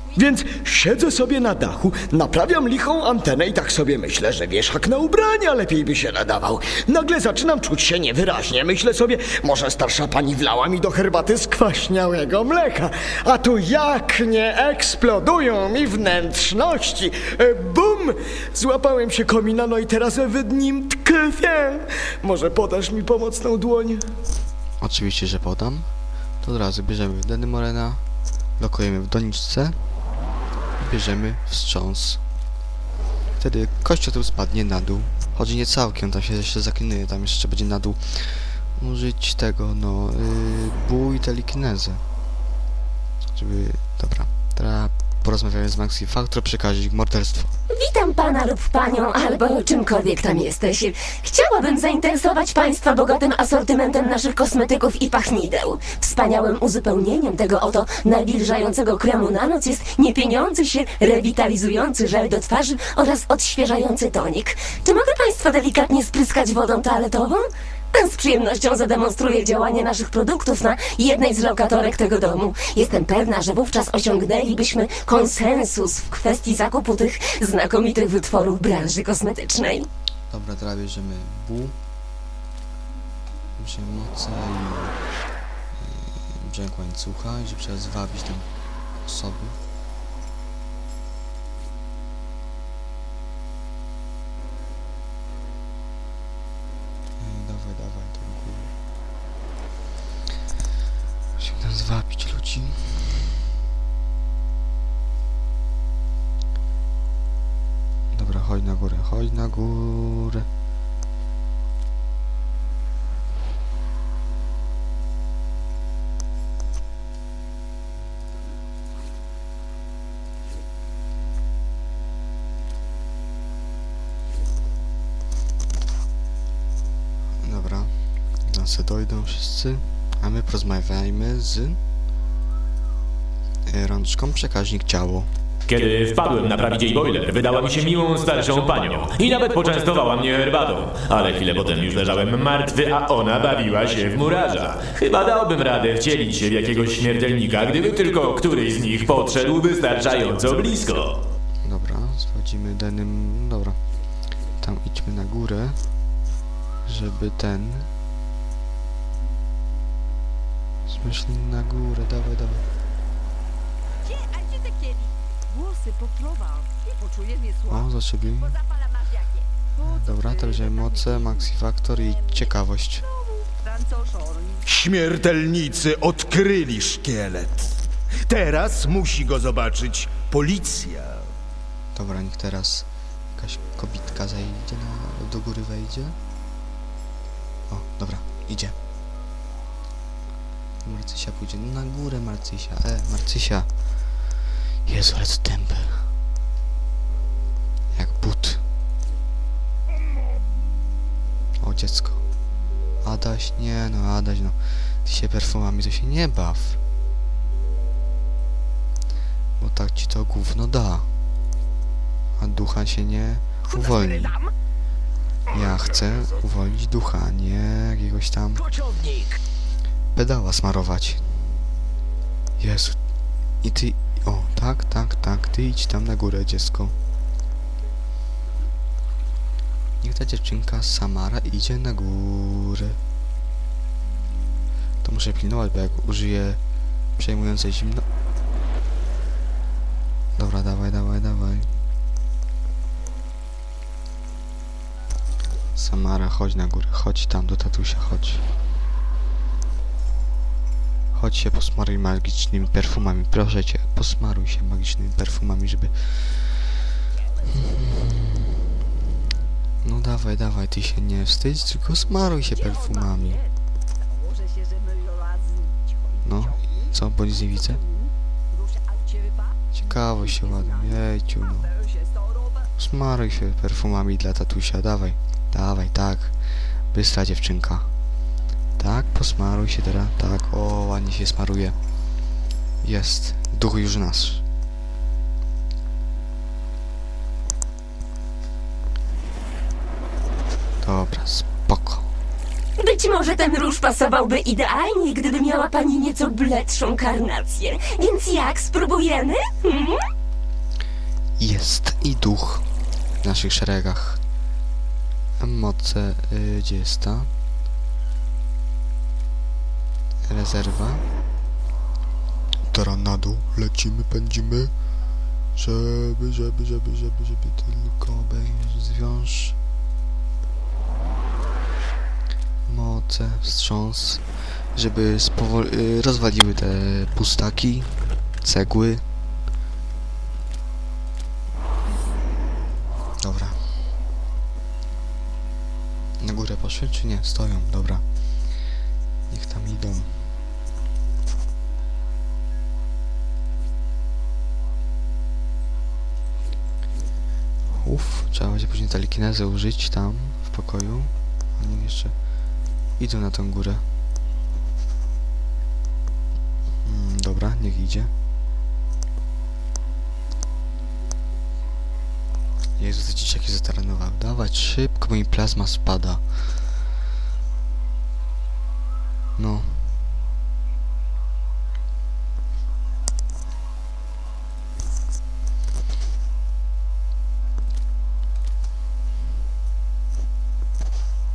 Więc siedzę sobie na dachu, naprawiam lichą antenę i tak sobie myślę, że wieszak na ubrania lepiej by się nadawał. Nagle zaczynam czuć się niewyraźnie. Myślę sobie, może starsza pani wlała mi do herbaty skwaśniałego mleka. A tu jak nie eksplodują mi wnętrzności. E, Bum! Złapałem się komina, no i teraz w nim tkwię. Może podasz mi pomocną dłoń? Oczywiście, że podam. To od razu bierzemy Denimorena, lokujemy w doniczce i bierzemy wstrząs. Wtedy kościotrup spadnie na dół. Chodzi nie całkiem, tam się jeszcze zaklinuje, tam jeszcze będzie na dół użyć tego, no, yy, bój telekinezę. Żeby, porozmawiamy z Maxi Factor, przekaźnik morderstwo. Witam pana lub panią, albo czymkolwiek tam jesteś. Chciałabym zainteresować państwa bogatym asortymentem naszych kosmetyków i pachnideł. Wspaniałym uzupełnieniem tego oto nawilżającego kremu na noc jest niepieniący się, rewitalizujący żel do twarzy oraz odświeżający tonik. Czy mogę państwa delikatnie spryskać wodą toaletową? Z przyjemnością zademonstruję działanie naszych produktów na jednej z lokatorek tego domu. Jestem pewna, że wówczas osiągnęlibyśmy konsensus w kwestii zakupu tych znakomitych wytworów branży kosmetycznej. Dobra, teraz bierzemy Bu. Bierzemy moce i brzęk łańcucha, żeby trzeba zwabić tam osoby. Ej, dawaj, dawaj, tą górę. Musimy tam ludzi. Dobra, chodź na górę, chodź na górę. Dobra, se dojdą wszyscy, a my porozmawiajmy z rączką przekaźnik ciało. Kiedy wpadłem naprawić jej boiler, wydała mi się miłą starszą panią i nawet poczęstowała mnie herbatą. Ale chwilę potem już leżałem martwy, a ona bawiła się w murarza. Chyba dałbym radę wcielić się w jakiegoś śmiertelnika, gdyby tylko któryś z nich podszedł wystarczająco blisko. Dobra, sprawdzimy denym. Dobra. Tam idźmy na górę, żeby ten. Wyszli na górę, dawaj, dawaj. Gdzie, a gdzie te kieli? Pokrowa. Nie poczuje O, słabo. zaczepili. Dobra, teraz wziąłem moce, Maxi Factor i ciekawość. Śmiertelnicy odkryli szkielet. Teraz musi go zobaczyć policja. Dobra, niech teraz jakaś kobitka zejdzie, na, do góry wejdzie. O, dobra, idzie. Marcysia pójdzie na górę, Marcysia. E, Marcysia. Jezu, ale to tępy. Jak but. O, dziecko. Adaś, nie no, Adaś, no. Ty się perfumami to się nie baw. Bo tak ci to gówno da. A ducha się nie uwolni. Ja chcę uwolnić ducha, nie jakiegoś tam pedała smarować. Jezu. I ty... O, tak, tak, tak. Ty idź tam na górę, dziecko. Niech ta dziewczynka Samara idzie na górę. To muszę pilnować, bo jak użyję przejmującej zimno... Dobra, dawaj, dawaj, dawaj. Samara, chodź na górę, chodź tam do tatusia, chodź. Chodź się posmaruj magicznymi perfumami, proszę cię, posmaruj się magicznymi perfumami, żeby... No dawaj, dawaj, ty się nie wstydź, tylko smaruj się perfumami. No, co, bo nie widzę? Ciekawo się ładnie, jejciu, no. Smaruj się perfumami dla tatusia, dawaj, dawaj, tak. Bystra dziewczynka. Tak, posmaruj się teraz, tak, o, ładnie się smaruje. Jest, duch już nasz. Dobra, spoko. Być może ten róż pasowałby idealnie, gdyby miała pani nieco bledszą karnację. Więc jak, spróbujemy? Hmm? Jest i duch w naszych szeregach. Moce, y, gdzie jest ta? Rezerwa. Teraz na dół lecimy, pędzimy. Żeby, żeby, żeby, żeby, żeby tylko obejść, zwiąż. Moce, wstrząs. Żeby y, rozwaliły te pustaki, cegły. Dobra. Na górę poszły, czy nie? Stoją, dobra. Niech tam idą. Uff, trzeba będzie później telekinezę użyć tam, w pokoju. Niech jeszcze idą na tą górę. Mm, dobra, niech idzie. Jezu, te dzieciaki zataranowały. Dawać szybko, bo mi plazma spada. No,